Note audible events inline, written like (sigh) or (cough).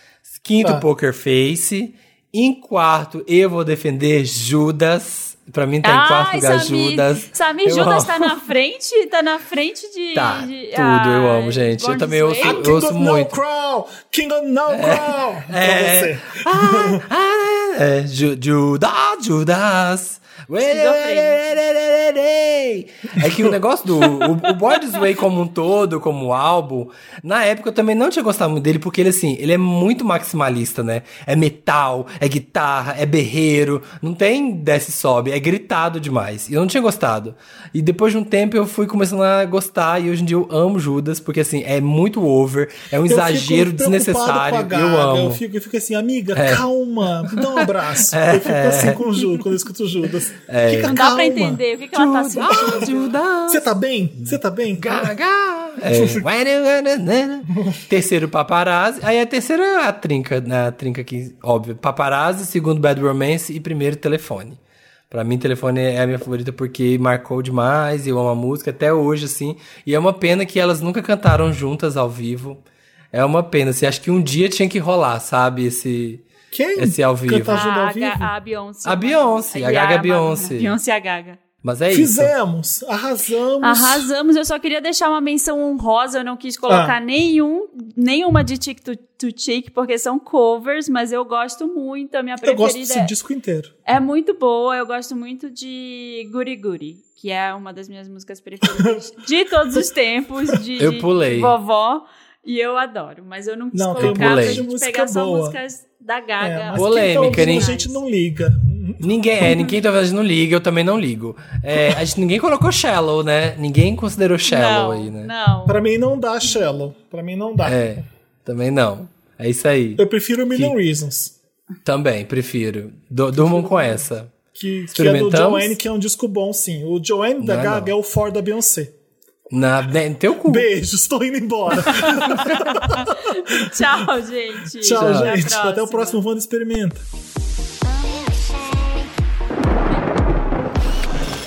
Quinto, Tá. Poker Face. Em quarto, eu vou defender Judas. Pra mim tá em quarto Ai, lugar Samir. Judas. Samir Eu Judas amo. tá na frente, tá na frente de... Tá, de- ah, tudo, eu amo, gente. Eu Born também This ouço- Way. Ah, eu King ouço of No muito. Crown! King of No Crown! É. Pra você. Ah, ah, é, Ju- Judas, Judas. Ué, ué, ué, ué, ué, ué, ué. É que o negócio do. O, o Boy This Way como um todo, como álbum, na época eu também não tinha gostado muito dele, porque ele, assim, ele é muito maximalista, né? É metal, é guitarra, é berreiro, não tem desce e sobe, é gritado demais. E eu não tinha gostado. E depois de um tempo eu fui começando a gostar, e hoje em dia eu amo Judas, porque, assim, é muito over, é um Eu fico exagero preocupado desnecessário. com a Gaga, eu amo. É. Eu fico, eu fico assim, amiga, calma, me dá (laughs) um abraço. Eu fico assim com o Judas, quando eu escuto o Judas. É. Fica Não dá calma. pra entender o que, que ela tá assim, "Ah, sentindo. Você tá bem? Você tá bem? É. (laughs) Terceiro, paparazzi. Aí a terceira é a trinca, né? A trinca aqui, óbvio. Paparazzi, segundo, Bad Romance e primeiro, telefone. Pra mim, telefone é a minha favorita porque marcou demais. Eu amo a música até hoje, assim. E é uma pena que elas nunca cantaram juntas ao vivo. É uma pena, assim. Acho que um dia tinha que rolar, sabe? Esse. Quem? Esse ao vivo. Cantar Ajuda ao A, vivo? Ga- a Beyoncé. A Beyoncé, a Gaga Beyoncé. Beyoncé e a Gaga. Mas é isso. Fizemos, arrasamos. Arrasamos, eu só queria deixar uma menção honrosa, eu não quis colocar Ah. nenhum, nenhuma de Chick to, to Chick, porque são covers, mas eu gosto muito, a minha Eu gosto preferida desse é, disco inteiro. é muito boa, eu gosto muito de Guri Guri, que é uma das minhas músicas preferidas (laughs) de todos os tempos, de, Eu de pulei. vovó, e eu adoro, mas eu não quis Não, tem colocar pra pulei. gente Música pegar só boa. músicas da Gaga. É, mas Ou- Polêmica, né? quem tá ouvindo, hein? A gente não liga. Ninguém, é, ninguém talvez não liga, eu também não ligo. É, a gente, ninguém colocou shallow, né? Ninguém considerou shallow não, aí, né? não. Pra mim não dá, Shallow. Pra mim não dá. É, também não. É isso aí. Eu prefiro Million Reasons. Também, prefiro. Du- durmam com essa. Que, que é do Experimentamos? Joanne, que é um disco bom, sim. O Joanne da Não é Gaga não. é o Ford da Beyoncé. Na, né, no teu cu. Beijo, (laughs) estou indo embora. Tchau, gente. Tchau, (laughs) Tchau. gente. Até o próximo Wanda Experimenta. Oh, yeah,